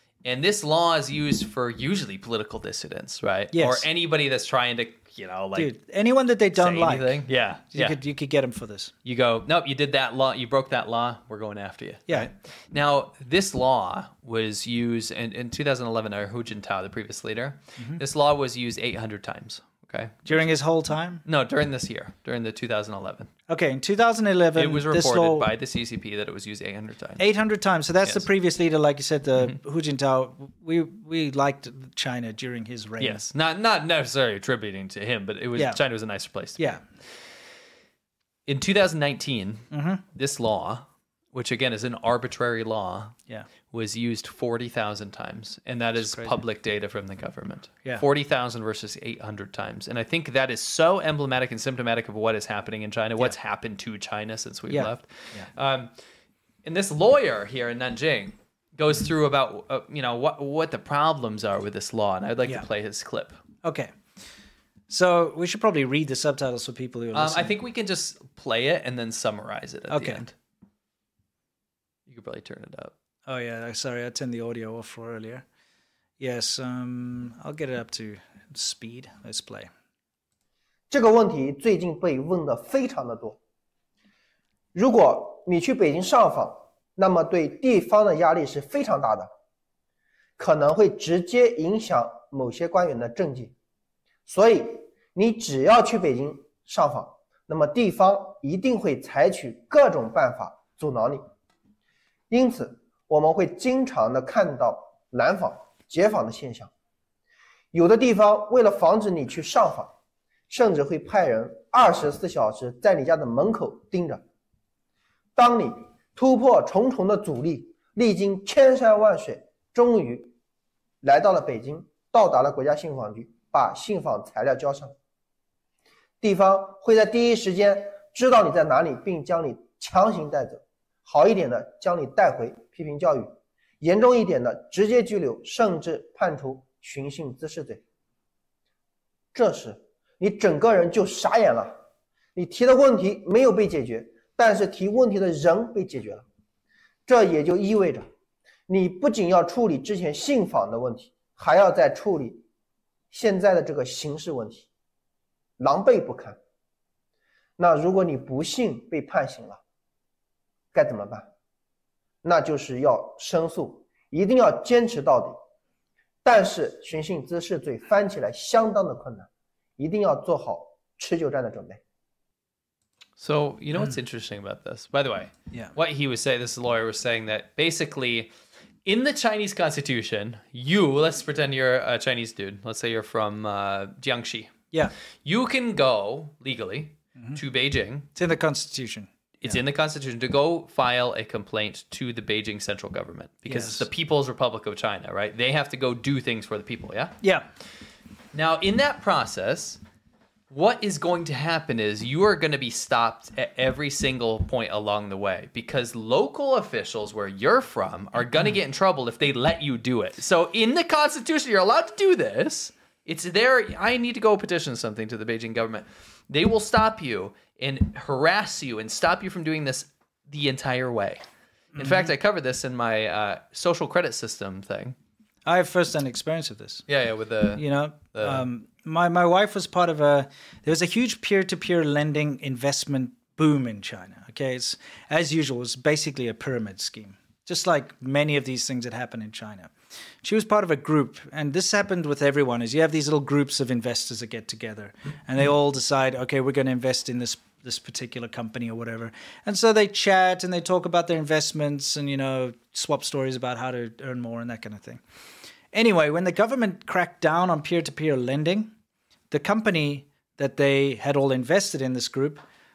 And this law is used for usually political dissidents, right? Yes. Or anybody that's trying to, you know, like Dude, anyone that they don't say like, anything. Yeah. you yeah. could you could get him for this. you go, nope, you did that law. You broke that law. We're going after you. Yeah. Now, this law was used in, in 2011, or Hu Jintao, the previous leader, Mhm. this law was used 800 times. Okay. During his whole time? No, during this year, during the 2011. Okay, in 2011, it was this reported law- by the CCP that it was used 800 times. 800 times. So that's the Yes. Mm-hmm. previous leader, like you said, the Hu Jintao. We we liked China during his reign. Yes. Not not necessarily attributing to him, but it was Mm. Yeah. China was a nicer place. to be. Yeah. In 2019, Mhm. this law, which again is an arbitrary law, Yeah. was used 40,000 times. And that is crazy. public data from the government. Yeah. 40,000 versus 800 times. And I think that is so emblematic and symptomatic of what is happening in China, what's happened to China since we Yeah. left. Um, and this lawyer here in Nanjing goes through about, uh, you know, what, what the problems are with this law. And I'd like Yeah. to play his clip. Okay. So we should probably read the subtitles for people who are Um, listening. I think we can just play it and then summarize it at Okay. the end. You could probably turn it up. Oh yeah, I- sorry, I turned the audio off for earlier. Yes, um, I'll get it up to speed. Let's play. 这个问题最近被问的非常的多。如果你去北京上访，那么对地方的压力是非常大的，可能会直接影响某些官员的政绩。所以，你只要去北京上访，那么地方一定会采取各种办法阻挠你。因此，我们会经常的看到拦访、截访的现象。有的地方为了防止你去上访，甚至会派人二十四小时在你家的门口盯着。当你突破重重的阻力，历经千山万水，终于来到了北京，到达了国家信访局，把信访材料交上。地方会在第一时间知道你在哪里，并将你强行带走；好一点的将你带回批评教育，严重一点的直接拘留，甚至判处寻衅滋事罪。这时，你整个人就傻眼了。你提的问题没有被解决，但是提问题的人被解决了。这也就意味着，你不仅要处理之前信访的问题，还要再处理现在的这个刑事问题，狼狈不堪。那如果你不幸被判刑了，该怎么办？那就是要申诉，一定要坚持到底。但是寻衅滋事罪翻起来相当的困难，一定要做好持久战的准备。 So you know what's interesting about this? By the way, Yeah. what he was saying, this lawyer was saying that basically, in the Chinese Constitution, you let's pretend you're a Chinese dude. Let's say you're from uh, Jiangxi. Yeah. you can go legally Mhm. to Beijing. It's in the Constitution. It's in the Constitution to go file a complaint to the Beijing central government because it's the People's Republic of China, right? They have to go do things for the people. Yeah. Yeah. Now, in that process, what is going to happen is you are going to be stopped at every single point along the way because local officials where you're from are going to get in trouble if they let you do it. So, in the Constitution, you're allowed to do this. It's there. I need to go petition something to the Beijing government. They will stop you and harass you and stop you from doing this the entire way. In Mhm. fact, I covered this in my uh, social credit system thing. I have first-hand experience of this. Yeah, yeah, with the you know the- um, my, my wife was part of a there was a huge peer-to-peer lending investment boom in china okay it's as usual it's basically a pyramid scheme just like many of these things that happen in china she was part of a group and this happened with everyone is you have these little groups of investors that get together and they all decide okay we're going to invest in this this particular company or whatever and so they chat and they talk about their investments and you know swap stories about how to earn more and that kind of thing Anyway, when the government cracked down on peer to peer lending, the company that they had all invested in this group